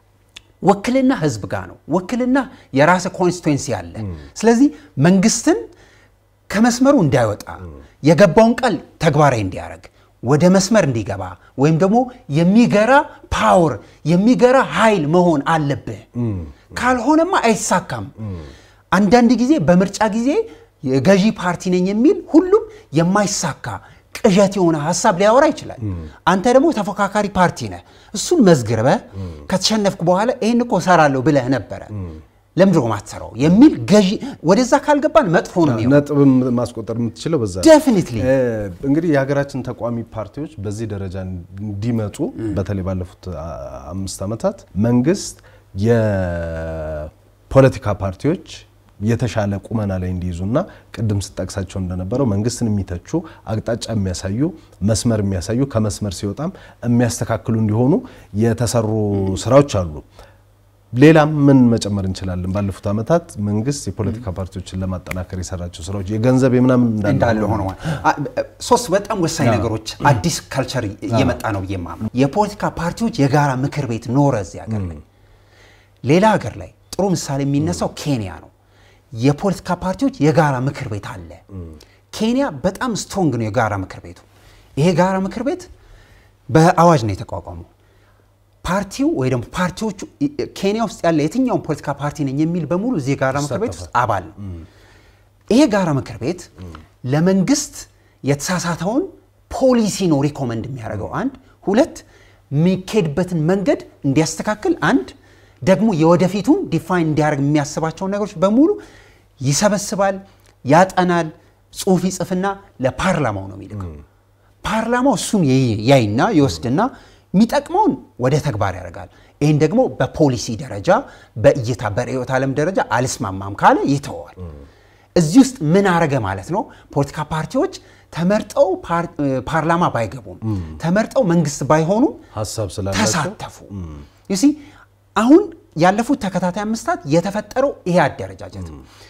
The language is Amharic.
ወክልና ህዝብ ጋር ነው። ወክልና የራስ ኮንስቲቱንሲ አለ። ስለዚህ መንግስትን ከመስመሩ እንዳይወጣ የገባውን ቃል ተግባራዊ እንዲያደርግ ወደ መስመር እንዲገባ ወይም ደግሞ የሚገራ ፓወር የሚገራ ኃይል መሆን አለብህ። ካልሆነማ አይሳካም። አንዳንድ ጊዜ በምርጫ ጊዜ የገዢ ፓርቲ ነኝ የሚል ሁሉም የማይሳካ ቅዠት የሆነ ሀሳብ ሊያወራ ይችላል። አንተ ደግሞ ተፎካካሪ ፓርቲ ነህ። እሱን መዝግበህ ከተሸነፍክ በኋላ ይህን እኮ እሰራለሁ ብለህ ነበረ ነው ማትሰራው የሚል ገዢ ወደዛ ካልገባን መጥፎ ነው የሚሆነው። ነጥብም ማስቆጠር የምትችለው በዛ ነው። ዴፊኒትሊ እንግዲህ የሀገራችን ተቋሚ ፓርቲዎች በዚህ ደረጃ እንዲመጡ በተለይ ባለፉት አምስት ዓመታት መንግስት የፖለቲካ ፓርቲዎች የተሻለ ቁመና ላይ እንዲይዙና ቅድም ስጠቅሳቸው እንደነበረው መንግስትን የሚተቹ አቅጣጫ የሚያሳዩ መስመር የሚያሳዩ ከመስመር ሲወጣም የሚያስተካክሉ እንዲሆኑ የተሰሩ ስራዎች አሉ። ሌላም ምን መጨመር እንችላለን? ባለፉት ዓመታት መንግስት የፖለቲካ ፓርቲዎችን ለማጠናከር የሰራቸው ስራዎች የገንዘብ የምናምን እንዳለ ሆነዋል። ሶስት በጣም ወሳኝ ነገሮች አዲስ ካልቸር እየመጣ ነው ብዬ የፖለቲካ ፓርቲዎች የጋራ ምክር ቤት ኖረ እዚህ ሀገር ላይ። ሌላ ሀገር ላይ ጥሩ ምሳሌ የሚነሳው ኬንያ ነው። የፖለቲካ ፓርቲዎች የጋራ ምክር ቤት አለ። ኬንያ በጣም ስትሮንግ ነው የጋራ ምክር ቤቱ። ይሄ የጋራ ምክር ቤት በአዋጅ ነው የተቋቋመው። ፓርቲው ወይ ደግሞ ፓርቲዎቹ ኬንያ ውስጥ ያለ የትኛውን ፖለቲካ ፓርቲ ነኝ የሚል በሙሉ እዚህ የጋራ ምክር ቤት ውስጥ አባል ነው። ይሄ የጋራ ምክር ቤት ለመንግስት የተሳሳተውን ፖሊሲ ነው ሪኮመንድ የሚያደርገው አንድ፣ ሁለት የሚካሄድበትን መንገድ እንዲያስተካክል አንድ ደግሞ የወደፊቱን ዲፋይን እንዲያደርግ የሚያስባቸውን ነገሮች በሙሉ ይሰበስባል፣ ያጠናል፣ ጽሁፍ ይጽፍና ለፓርላማው ነው የሚልከው። ፓርላማው እሱን ያይና ይወስድና የሚጠቅመውን ወደ ተግባር ያደርጋል። ይህን ደግሞ በፖሊሲ ደረጃ በእይታ በርዕዮተ ዓለም ደረጃ አልስማማም ካለ ይተወዋል። እዚህ ውስጥ ምን አረገ ማለት ነው? ፖለቲካ ፓርቲዎች ተመርጠው ፓርላማ ባይገቡም ተመርጠው መንግስት ባይሆኑም ተሳተፉ። አሁን ያለፉት ተከታታይ አምስታት የተፈጠረው ይሄ አደረጃጀት